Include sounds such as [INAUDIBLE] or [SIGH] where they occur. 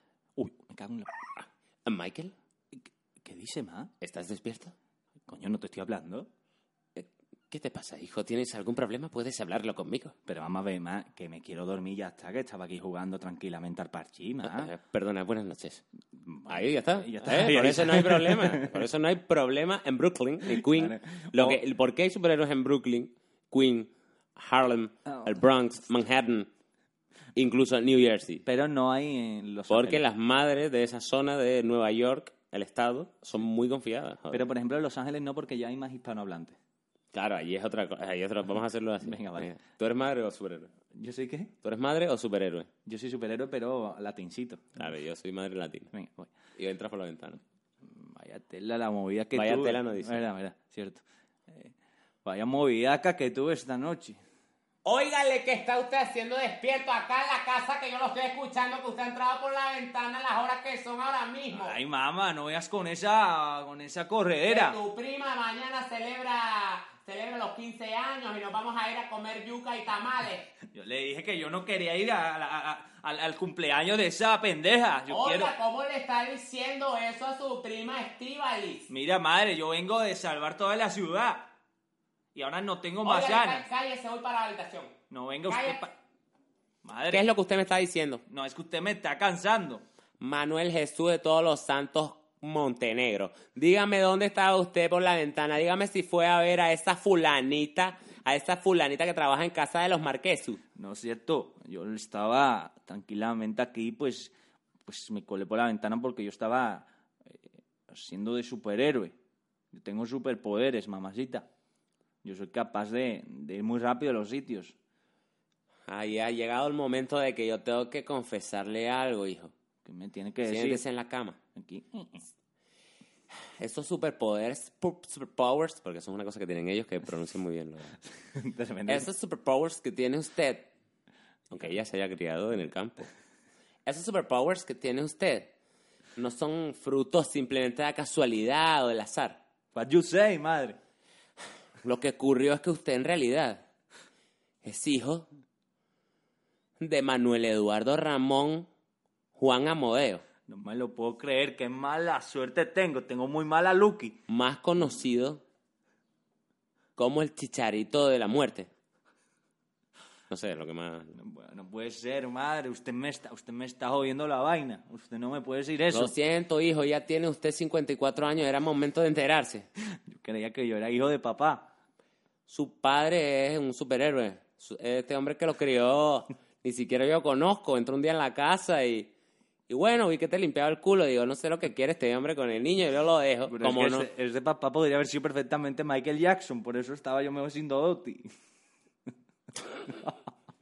Uy, me cago en la... Michael, ¿Qué dice más? ¿estás despierto? Coño, no te estoy hablando. Eh, ¿Qué te pasa, hijo? ¿Tienes algún problema? Puedes hablarlo conmigo. Pero vamos a ver más, que me quiero dormir ya está, que estaba aquí jugando tranquilamente al parchís, Eh, [LAUGHS] más. Perdona, buenas noches. Ahí ya está. Ya está. Eh, Por Por eso eso. no hay [LAUGHS] problema. Por eso no hay problema en Brooklyn, en Queen. Vale. Lo O- que, ¿Por qué hay superhéroes en Brooklyn, Queen, Harlem, Oh. el Bronx, Manhattan, incluso New Jersey? Pero no hay en los Porque Ángeles. las madres de esa zona de Nueva York, el estado, son muy confiadas. joder. Pero por ejemplo en Los Ángeles no, porque ya hay más hispanohablantes. claro, allí es otra cosa. allí es otra- Vamos a hacerlo así. Venga, vale. ¿Tú eres madre o superhéroe? ¿Yo soy qué? ¿Tú eres madre o superhéroe? Yo soy superhéroe, pero latincito. Claro, yo soy madre latina. Venga, voy. Y entras por la ventana. Vaya tela la movida que Vaya tuve. tela no dice. Verdad, verdad, cierto. Eh, vaya movidaca que tuve esta noche. Óigale, ¿qué está usted haciendo despierto acá en la casa que yo lo estoy escuchando que usted ha entrado por la ventana a las horas que son ahora mismo? Ay, mamá, no veas con esa, con esa corredera. Tu prima mañana celebra celebra los 15 años y nos vamos a ir a comer yuca y [LAUGHS] tamales. Yo le dije que yo no quería ir a- a- a- al, al cumpleaños de esa pendeja. Yo quiero... Oiga, ¿cómo le está diciendo eso a su prima Estivalis? Mira, madre, yo vengo de salvar toda la ciudad. Y ahora no tengo Oiga, más ganas. cá- cállese, voy para la habitación. No venga usted calla. pa- Madre, ¿Qué es lo que usted me está diciendo? no, es que usted me está cansando. Manuel Jesús de todos los santos Montenegro. Dígame dónde estaba usted por la ventana. Dígame si fue a ver a esa fulanita, a esa fulanita que trabaja en casa de los marquesos. No es cierto, yo estaba tranquilamente aquí, pues, pues me colé por la ventana porque yo estaba eh, siendo de superhéroe. Yo tengo superpoderes, mamacita. Yo soy capaz de, de ir muy rápido a los sitios. Ahí ha llegado el momento de que yo tengo que confesarle algo, hijo. ¿Qué me tiene Eh, que decir? Siéntese en la cama. [LAUGHS] Aquí. Estos superpoderes, pu- superpowers, porque eso es una cosa que tienen ellos que pronuncian muy bien. lo- [LAUGHS] De repente- Esos superpowers que tiene usted, aunque ella se haya criado en el campo, esos superpowers que tiene usted no son frutos simplemente de la casualidad o del azar. What you say, madre? Lo que ocurrió es que usted en realidad es hijo de Manuel Eduardo Ramón Juan Amodeo. No me lo puedo creer, qué mala suerte tengo. Tengo muy mala Lucky. Más conocido como el chicharito de la muerte. No sé, lo que más... No puede ser, madre. Usted me está, usted me está jodiendo la vaina. Usted no me puede decir eso. Lo siento, hijo, ya tiene usted 54 años, era momento de enterarse. Yo creía que yo era hijo de papá. Su padre es un superhéroe. Su- Este hombre que lo [LAUGHS] crió, ni siquiera yo conozco. Entró un día en la casa y, y bueno, vi que te limpiaba el culo. Digo, no sé lo que quiere este hombre con el niño, yo lo dejo. Pero Como es que no. ese, ese papá podría haber sido perfectamente Michael Jackson. Por eso estaba yo mejor sin Dodoti.